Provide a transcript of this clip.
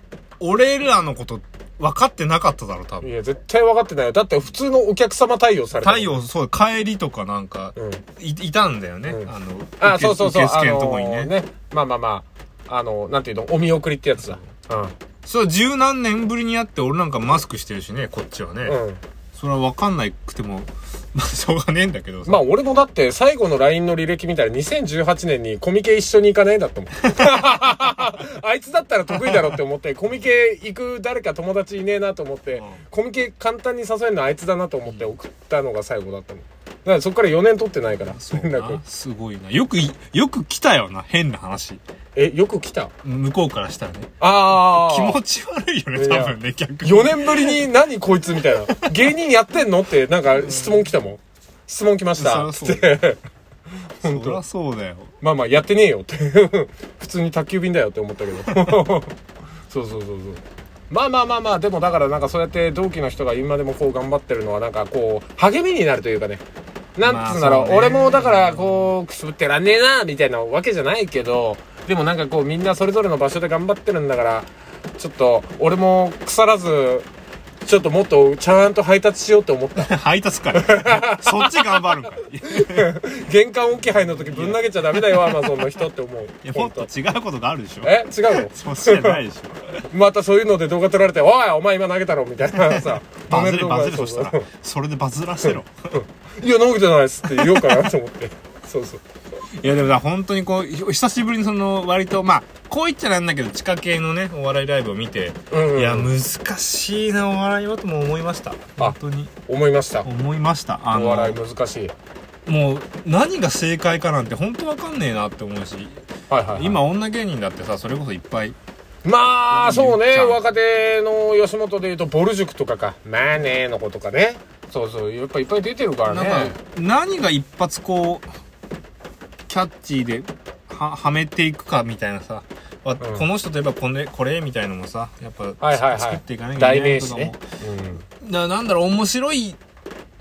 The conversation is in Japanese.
俺らのこと、分かってなかっただろ、多い分。や、絶対分かってないよ。だって普通のお客様対応されてる。太陽、そう、帰りとかなんか、うん。い、いたんだよね。うんあの、あ、受けそうそうそう。受付のとこにあのね。ーまあまあまあ、あのーなんていうの、お見送りってやつだ。うそう、十何年ぶりに会って、俺なんかマスクしてるしね、こっちはね。ん。うん。それは分かんないくても、 まあ、しょうがねえんだけどさ。まあ俺もだって最後の LINE の履歴見たら2018年にコミケ一緒に行かないんだったもん。 あいつだったら得意だろって思って、コミケ行く誰か友達いねえなと思って、うんコミケ簡単に誘えるのあいつだなと思って送ったのが最後だったもん。だからそっから4年取ってないから、そ う連絡な。すごいな。よくい、よく来たよな、変な話。え、よく来た向こうからしたらね。ああ。気持ち悪いよね、いや多分ね、逆に。 4年ぶりに何こいつみたいな。芸人やってんのってなんか質問来たもん。質問来ました。そつりゃそっうて。そりゃそうだよ。まあまあやってねえよって。普通に宅急便だよって思ったけど。 そうそうそうそう。まあまあまあまあ、でもだからなんかそうやって同期の人が今でもこう頑張ってるのはなんかこう、励みになるというかね。なんつうんだろう、まあそうね俺もだからこうくすぶってらんねえなみたいなわけじゃないけどでもなんかこうみんなそれぞれの場所で頑張ってるんだからちょっと俺も腐らずちょっともっとちゃんと配達しようって思った配達 会。そっち頑張るんかい。玄関置き配の時ぶん投げちゃダメだよアマゾンの人って思ういや、も本っと当違うことがあるでしょ。え違うのそっちじゃないでしょ。またそういうので動画撮られて「おいお前今投げたろ」みたいなさ バズれバズれそそうしたら。それでバズらせろ。いや投げてないっすって言おうかなと思って そうそう いやでもさ、本当にこう、ひ久しぶりにその、割と、まあ、こう言っちゃなんだけど、地下系のね、お笑いライブを見て、うんうんいや、難しいな、お笑いはとも思いました。本当に思いました思いました。あおの、笑い難しいもう、何が正解かなんて本当わかんねえなって思うし、はいはい、はい、今女芸人だってさ、それこそいっぱい、まあそうゆうねちゃん若手の吉本でいうとボル塾とかかまあねの子とかねそうそうやっぱいっぱい出てるからなんねか、何が一発こう、キャッチーで、は、はめていくかみたいなさ、わんこの人といえばこれ、これみたいのもさ、やっぱ、はいはいはい作っていかなきゃ代いけない名と詞かも、ね、ななんだろう面白い